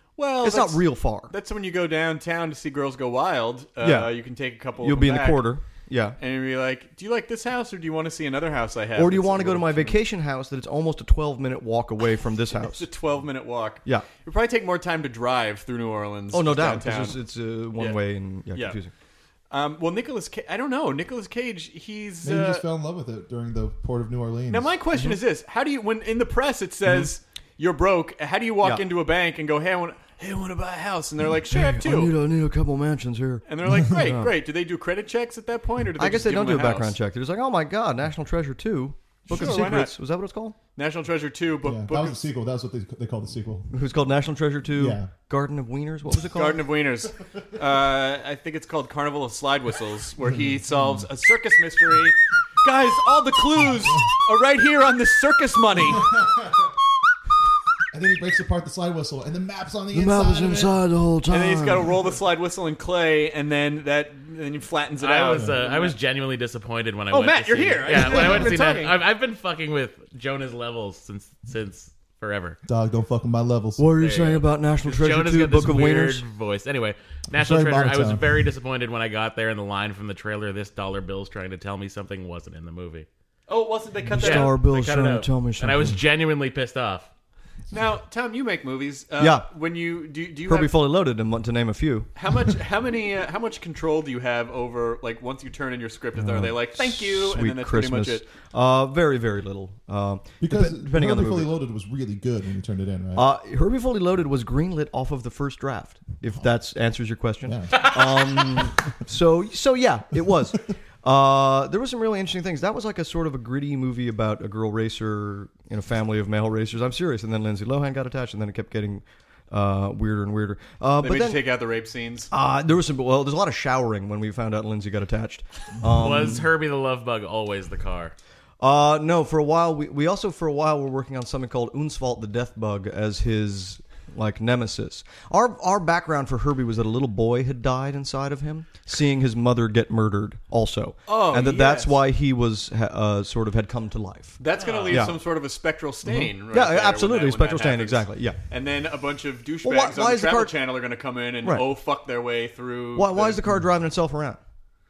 Well, it's not Oh, that's- real far. That's when you go downtown to see girls go wild. Uh, Yeah. you can take a couple. You'll of be them in the back, quarter, yeah. and you'll be like, "Do you like this house, or do you want to see another house I have?" Or do you that's want to a go to my little- vacation house that it's almost a twelve minute walk away from this It's house? a twelve-minute walk. Yeah. it'll probably take more time to drive through New Orleans. Oh, no just doubt. 'cause downtown. It's, it's uh, one Yeah. way and yeah, Yeah. confusing. Um, well, Nicholas, Ca- I don't know. Nicholas Cage, he's. Maybe Uh, you just fell in love with it during the port of New Orleans. now, my Mm-hmm. question is this: How do you, when in the press it says you're broke, how do you walk Yeah. into a bank and go, "Hey, I want, hey, I want to buy a house," and they're like, "Sure, I have I need, two. a, I need a couple mansions here. and they're like, "Great, great." Do they do credit checks at that point, or do they I guess just they give don't do them a background house? check. They're just like, oh my god, National Treasure 2. Book of Sure, why not? Secrets. Was that what it's called? National Treasure Two, book, Yeah, that book was of the sequel. That was what they, they called the sequel. It was called National Treasure 2. Yeah. Garden of Wieners. What was it called? Garden of Wieners. Uh, I think it's called Carnival of Slide Whistles, where he Hmm. solves a circus mystery. Guys, all the clues are right here on the circus money. And then he breaks apart the slide whistle, and the map's on the, the inside. map is of it. inside the whole time. And then he's got to roll the slide whistle in clay, and then that then he flattens it I out. was uh, I was genuinely disappoined when I Oh, went Matt, to you're see, here. Yeah, when I went to We've see been that, talking. I've, I've been fucking with Jonah's levels since since forever. Dog, don't fuck with my levels. what are There you you saying go. about National Treasure Jonah's 2, got this Book of weird Wieners? voice. Anyway, National very Treasure. I was monotone. very disappointed when I got there, and the line from the trailer, "This dollar bill's trying to tell me something," wasn't in the movie. oh, wasn't they cut that? Star out? Yeah, Bill's they cut it trying to out. tell me and I was something. genuinely pissed off. Now, Tom, you make movies. Uh, Yeah. When you do, do you Herbie have, Fully Loaded, um, to name a few. how much how many uh, how much control do you have over like once you turn in your script? Are they like thank you, Oh. Sweet and then that's Christmas. pretty much it? Uh, very, very little. Uh, Because dep- depending on the Herbie movie. Fully Loaded was really good when you turned it in, right? Uh, Herbie Fully Loaded was greenlit off of the first draft, if that answers your question. Yeah. Um, so, so yeah, it was. Uh, there were some really interesting things. That was like a sort of a gritty movie about a girl racer in a family of male racers. I'm serious. And then Lindsay Lohan got attached, and then it kept getting uh, weirder and weirder. Uh, They but made then you take out the rape scenes. uh, there was some. Well, there's a lot of showering when we found out Lindsay got attached. Um, was Herbie the Love Bug always the car? Uh, no, for a while we, we also for a while were working on something called Unsvalt the Death Bug as his like nemesis. Our our background for Herbie was that a little boy had died inside of him, seeing his mother get murdered also. Oh, and that that's yes. why he was ha- uh, sort of had come to life. That's going to leave Oh. Yeah. Mm-hmm. some sort of a spectral stain. Right Yeah, there when absolutely, that- when spectral that stain, happens. exactly, yeah. and then a bunch of douchebags Well, why- why on the is the Travel car- Channel are going to come in and Right. oh fuck their way through. Why why is the car driving itself around?